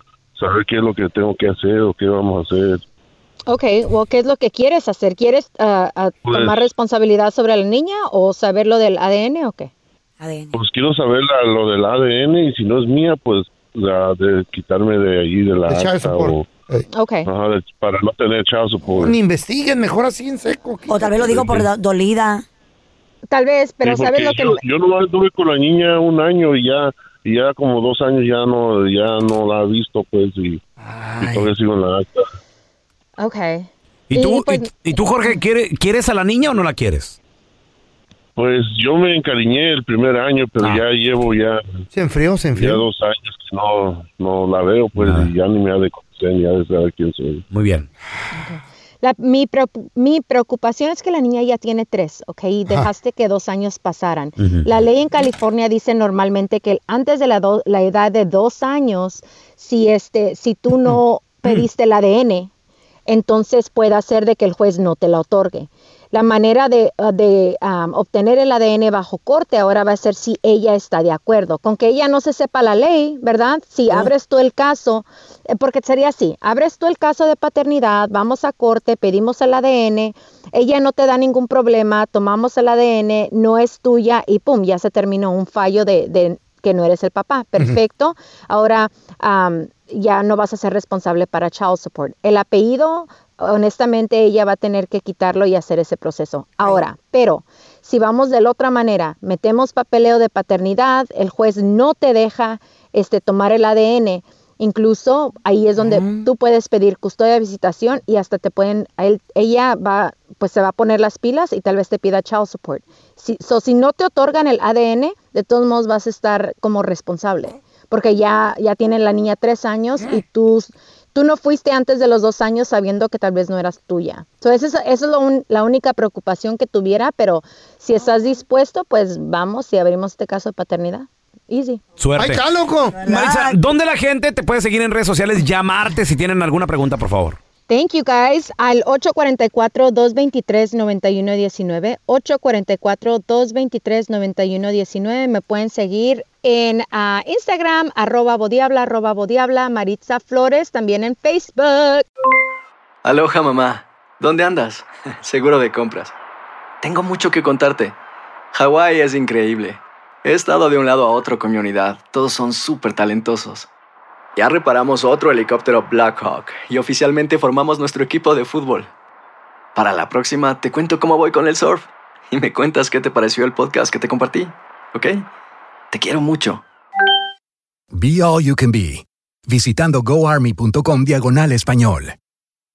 saber qué es lo que tengo que hacer o qué vamos a hacer Ok, well, ¿qué es lo que quieres hacer? ¿Quieres ah, ah, Pues- tomar responsabilidad sobre la niña o saber lo del ADN o qué? pues quiero saber la- lo del ADN y si no es mía pues la de quitarme de allí de la De child acta support. o- Ok. Ajá, de- para no tener child support Ni investiguen, mejor así en seco. O tal vez lo digo por do- dolida. Tal vez, Sí, porque yo, yo nomás estuve con la niña un año y ya y ya como dos años ya no ya no la he visto pues y, y todavía sigo en la acta Ok. ¿Y tú, pues, y, y tú Jorge, ¿quiere- quieres a la niña o no la quieres? Pues yo me encariñé el primer año, pero ya llevo ya, Ah. Se enfrió, se ya enfrió. Ah. dos años que no, no la veo, pues y ya ni me ha de conocer, ni ha de saber quién soy. Muy bien. La- mi, preocu- mi preocupación es que la niña ya tiene tres, ¿ok? Y Ajá. dejaste que dos años pasaran. Mm. Ujú. La ley en California dice normalmente que antes de la, do- la edad de dos años, si, este, si tú no pediste el ADN, entonces puede ser de que el juez no te la otorgue. La manera de, uh, de, um, obtener el ADN bajo corte ahora va a ser si ella está de acuerdo. Con que ella no se sepa la ley, ¿verdad? Si abres tú el caso, eh, porque sería así, abres tú el caso de paternidad, vamos a corte, pedimos el ADN, ella no te da ningún problema, tomamos el ADN, no es tuya y pum, ya se terminó un fallo de, de que no eres el papá. Perfecto. Ahora am, ya no vas a ser responsable para child support. El apellido, honestamente, ella va a tener que quitarlo y hacer ese proceso. Ahora, pero si vamos de la otra manera, metemos papeleo de paternidad, el juez no te deja este, tomar el ADN. Incluso ahí es donde tú puedes pedir custodia de visitación y hasta te pueden, a él- ella va, pues se va a poner las pilas y tal vez te pida child support. Si, so, si no te otorgan el ADN, de todos modos vas a estar como responsable, porque ya, ya tiene la niña tres años y tú, tú no fuiste antes de los dos años sabiendo que tal vez no eras tuya. So, esa es, esa es lo un- la única preocupación que tuviera, pero si estás dispuesto, pues vamos y abrimos este caso de paternidad. Easy. Suerte. Ahí está, loco. Maritza, ¿dónde la gente te puede seguir en redes sociales? Llamarte si tienen alguna pregunta, por favor. Thank you guys al 844-223-9119, 844-223-9119. Me pueden seguir en ah, Instagram, arroba bodiabla, arroba bodiabla, Maritza Flores, también en Facebook. Aloha mamá, ¿dónde andas? Seguro de compras. Tengo mucho que contarte. Hawái es increíble. He estado de un lado a otro con mi unidad. Todos son súper talentosos. Ya reparamos otro helicóptero Blackhawk y oficialmente formamos nuestro equipo de fútbol. Para la próxima te cuento cómo voy con el surf y me cuentas qué te pareció el podcast que te compartí, ¿ok? Te quiero mucho. Be All You Can Be, visitando goarmy.com diagonal español.